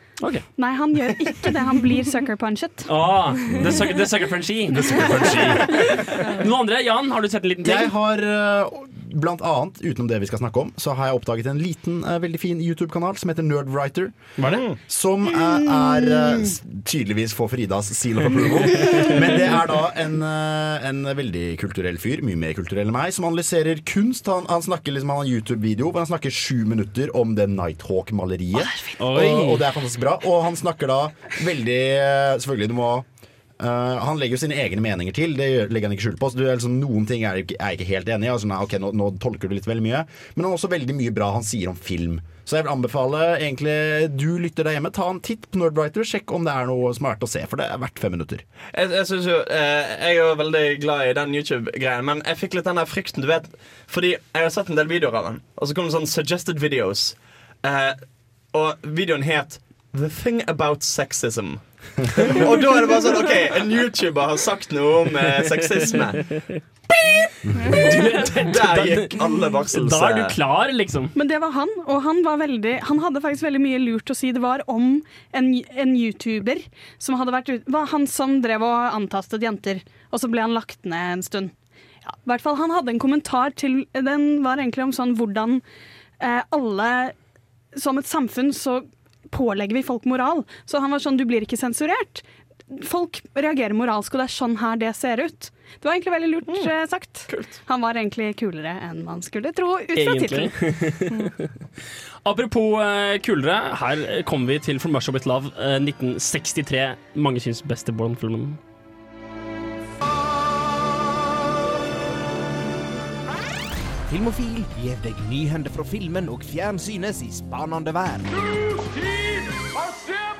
Okay. Nei, han gjør ikke det. Han blir sucker punchet. Ah, The Sucker, the sucker Punchy. Noen andre? Jan, har du sett en liten ting? Jeg har eh, blant annet, utenom det vi skal snakke om, så har jeg oppdaget en liten, uh, veldig fin YouTube-kanal som heter Nerdwriter. Er? Som uh, er eh, tydeligvis for Fridas seal of approval. Men det er da en, eh, en veldig kulturell fyr, mye mer kulturell enn meg, som analyserer kunst. Han, han snakker liksom, han har YouTube-video hvor han snakker sju minutter om det Nighthawk-maleriet. Og, og det er fantastisk bra. Og han snakker da veldig Selvfølgelig, du må eh, han legger jo sine egne meninger til, det legger han ikke skjul på. Du liksom, noen ting er jeg ikke, helt enig i. Altså, ok, nå, nå tolker du litt veldig mye. Men han har også veldig mye bra han sier om film. Så jeg vil anbefale egentlig du lytter der hjemme, ta en titt på Nerdwriter. Sjekk om det er noe som er verdt å se, for det er verdt fem minutter. Jeg, jeg, synes jo, eh, jeg er jo veldig glad i den YouTube-greien, men jeg fikk litt den der frykten, du vet. Fordi jeg har sett en del videoer av den, og så kom det sånn suggested videos. Eh, og videoen het The Thing About Sexism. og da er det bare sånn OK, en YouTuber har sagt noe om eh, sexisme. Der gikk alle. Da er du klar, liksom. Men det var han, og han var veldig Han hadde faktisk veldig mye lurt å si. Det var om en, en YouTuber som hadde vært ute var han som drev og antastet jenter, og så ble han lagt ned en stund. Ja, i hvert fall Han hadde en kommentar til Den var egentlig om sånn hvordan eh, alle Som et samfunn så pålegger vi folk moral. Så han var sånn Du blir ikke sensurert. Folk reagerer moralsk, og det er sånn her det ser ut. Det var egentlig veldig lurt mm. sagt. Han var egentlig kulere enn man skulle tro ut fra tittelen. Apropos eh, kulere, her kommer vi til From Russia With Love, eh, 1963. Mange syns beste Bond-filmen. Filmofil gir deg nyhender fra filmen og fjernsynets i spanende vær.